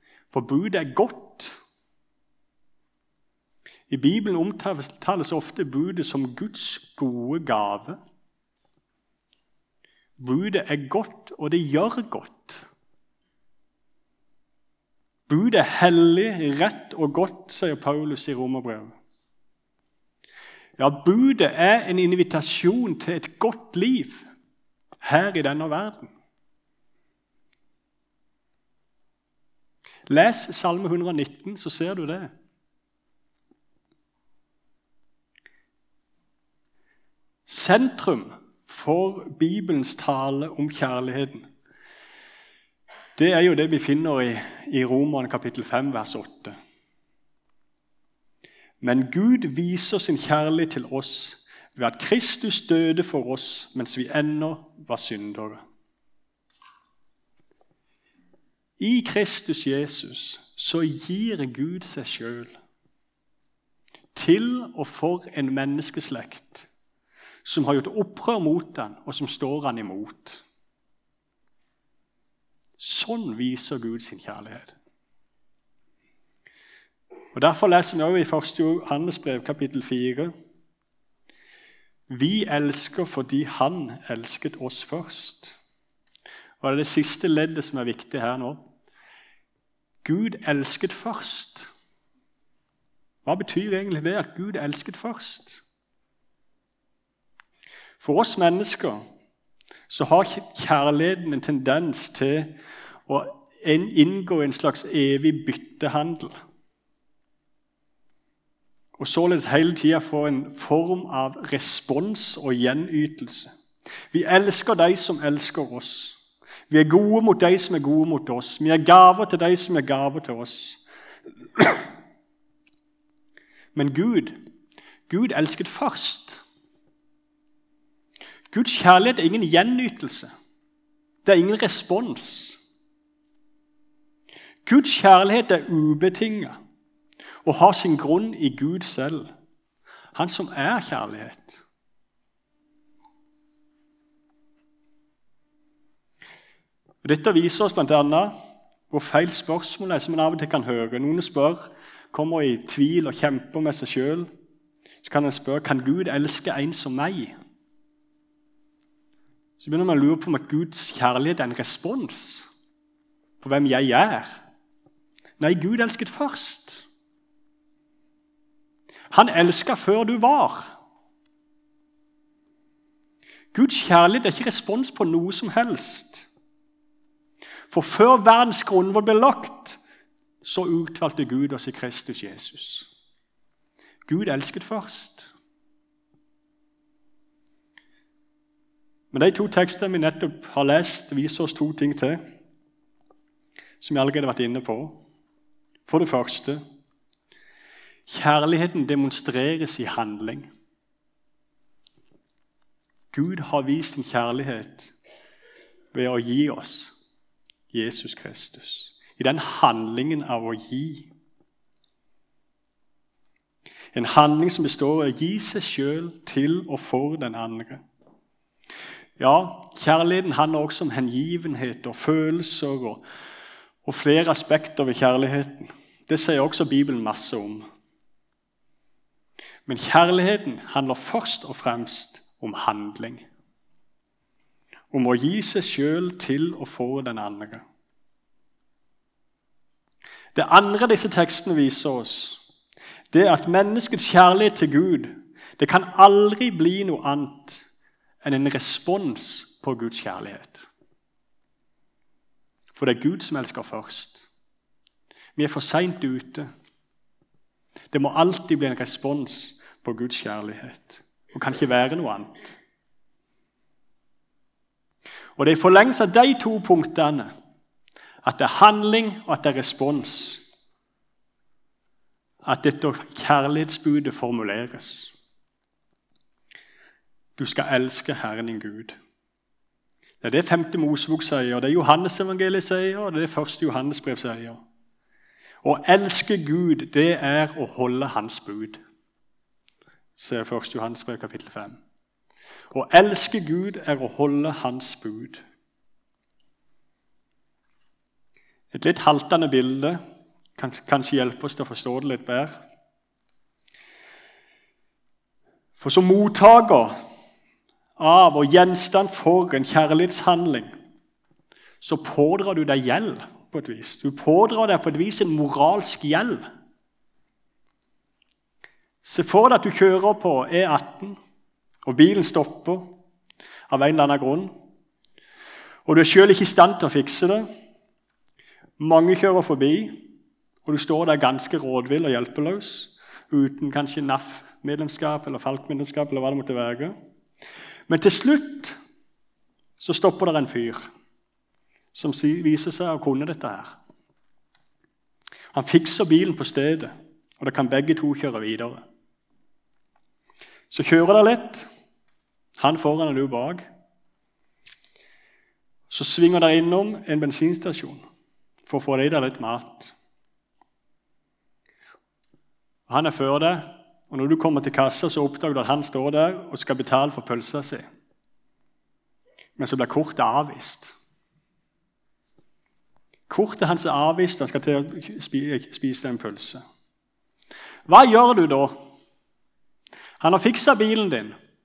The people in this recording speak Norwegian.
For budet er godt. I Bibelen omtales ofte budet som Guds gode gave. Budet er godt, og det gjør godt. Budet er hellig, rett og godt, sier Paulus i Romerbrevet. Ja, budet er en invitasjon til et godt liv her i denne verden. Les Salme 119, så ser du det. Sentrum for Bibelens tale om kjærligheten det er jo det vi finner i, i Romerne kapittel 5, vers 8. Men Gud viser sin kjærlighet til oss ved at Kristus døde for oss mens vi ennå var syndere. I Kristus Jesus så gir Gud seg sjøl til og for en menneskeslekt som har gjort opprør mot den, og som står han imot. Sånn viser Gud sin kjærlighet. Og Derfor leser vi også i 1. Johannes brev, kapittel 4. Vi elsker fordi Han elsket oss først. Og Det er det siste leddet som er viktig her nå. Gud elsket først. Hva betyr egentlig det at Gud elsket først? For oss mennesker så har kjærligheten en tendens til å inngå en slags evig byttehandel. Og således hele tida få en form av respons og gjenytelse. Vi elsker de som elsker oss. Vi er gode mot de som er gode mot oss. Vi er gaver til de som er gaver til oss. Men Gud, Gud elsket først. Guds kjærlighet er ingen gjenytelse. Det er ingen respons. Guds kjærlighet er ubetinga og har sin grunn i Gud selv, han som er kjærlighet. Dette viser oss bl.a. hvor feil spørsmål er som en av og til kan høre. Noen spør, kommer i tvil og kjemper med seg sjøl. Så kan en spørre kan Gud elske en som meg så begynner man å lure på om at Guds kjærlighet er en respons på hvem jeg er. Nei, Gud elsket først. Han elska før du var. Guds kjærlighet er ikke respons på noe som helst. For før verdens grunnvoll ble lagt, så utvalgte Gud oss i Kristus Jesus. Gud elsket først. Men de to tekstene vi nettopp har lest, viser oss to ting til, som vi allerede har vært inne på. For det første kjærligheten demonstreres i handling. Gud har vist sin kjærlighet ved å gi oss Jesus Kristus. I den handlingen av å gi. En handling som består av å gi seg sjøl til og for den andre. Ja, kjærligheten handler også om hengivenhet og følelser og, og flere aspekter ved kjærligheten. Det sier også Bibelen masse om. Men kjærligheten handler først og fremst om handling. Om å gi seg sjøl til og for den andre. Det andre disse tekstene viser oss, det er at menneskets kjærlighet til Gud det kan aldri bli noe annet enn en respons på Guds kjærlighet. For det er Gud som elsker først. Vi er for seint ute. Det må alltid bli en respons på Guds kjærlighet og kan ikke være noe annet. Og Det er i forlengelse av de to punktene at det er handling og at det er respons at dette kjærlighetsbudet formuleres. Du skal elske Herren din Gud. Det er det 5. Mosebok sier, det er Johannes-evangeliet sier, og det er det første Johannes-brev sier. Å elske Gud, det er å holde Hans bud ser 1. Johannesbrev kapittel 5. Å elske Gud er å holde Hans bud. Et litt haltende bilde kan kanskje hjelpe oss til å forstå det litt bedre. For som mottaker av og gjenstand for en kjærlighetshandling så pådrar du deg gjeld på et vis. Du pådrar deg på et vis en moralsk gjeld. Se for deg at du kjører på E18, og bilen stopper av en eller annen grunn. Og du er sjøl ikke i stand til å fikse det. Mange kjører forbi, og du står der ganske rådvill og hjelpeløs uten kanskje NAF-medlemskap eller Falk-medlemskap eller hva det måtte være. Men til slutt så stopper det en fyr som viser seg å kunne dette her. Han fikser bilen på stedet, og da kan begge to kjøre videre. Så kjører det litt. Han foran og du bak. Så svinger dere innom en bensinstasjon for å få deg litt mat. Han er før deg, og når du kommer til kassa, så oppdager du at han står der og skal betale for pølsa si. Men så blir kortet avvist. Kortet hans er avvist, han skal til å spise en pølse. Hva gjør du da? Han har fiksa bilen din.